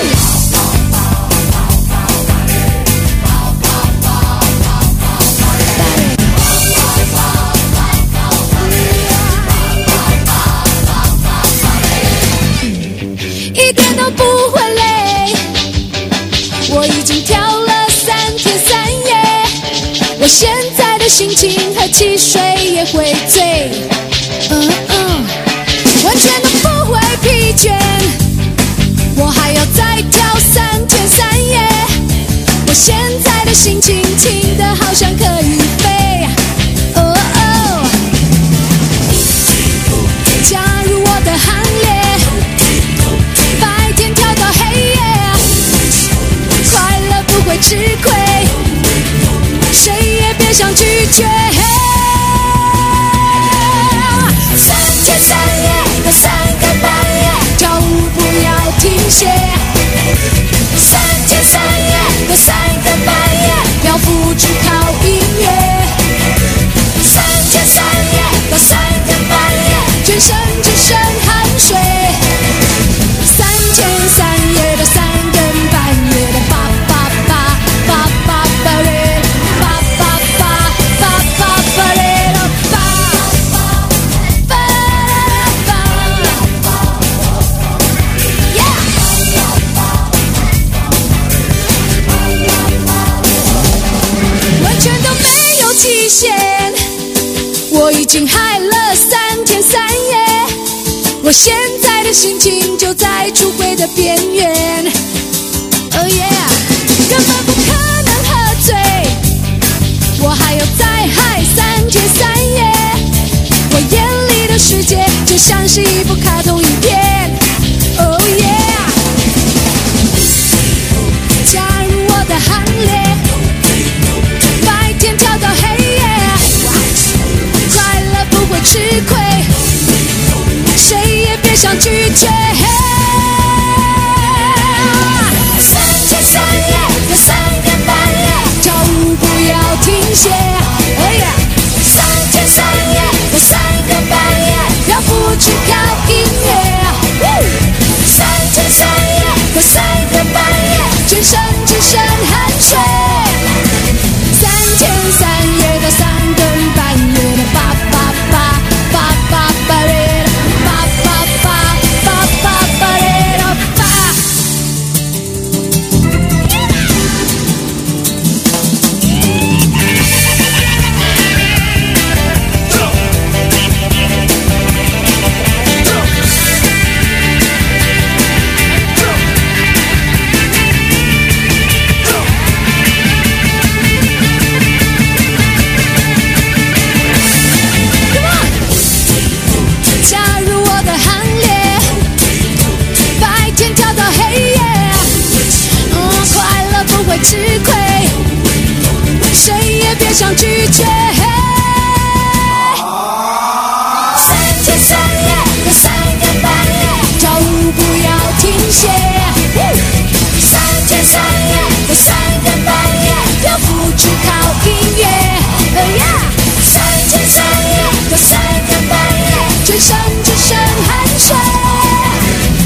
一点都不会累。我已经跳了三天三夜，我现在的心情和汽水也会醉。嗯嗯，完全都不会疲倦，我还要再跳三天三夜。我现在的心情轻的好像可以飞。哦哦，加入我的行列。白天跳到黑夜，快乐不会吃亏，谁也别想拒绝。三天三夜和三个半夜，跳舞不要停歇。三天三夜和三个半夜，要不只靠音乐。三天三夜和三个半夜，全身只剩汗水。三天三夜到三更半夜的叭叭叭叭叭叭嘞，叭叭叭叭叭叭嘞咯叭叭叭叭，Yeah。完全都没有期限，我已经嗨了三天三夜，我现在的心情就在出轨的边缘。Oh yeah，根本不可能喝醉，我还要再嗨三天三夜，我眼里的世界就像是一部卡通影片。Oh yeah，加入我的行列。白天跳到黑夜，快乐不会吃亏，谁也别想拒绝。三天三夜和三更半夜，跳舞不要停歇。哎呀，三天三夜和三更半夜，要不只靠音乐。三天三夜和三更半夜，全身只剩汗水。三天三夜到三更半夜的叭叭叭叭叭叭嘞，叭叭叭叭叭叭嘞咯叭。加入我的行列，白天跳到黑夜，嗯，快乐不会吃亏，谁也别想拒绝。三天三夜和三更半夜，跳舞不要停歇。三天三夜和三更半夜，漂浮只靠音乐。三天三夜和三更半夜，全身只剩汗水。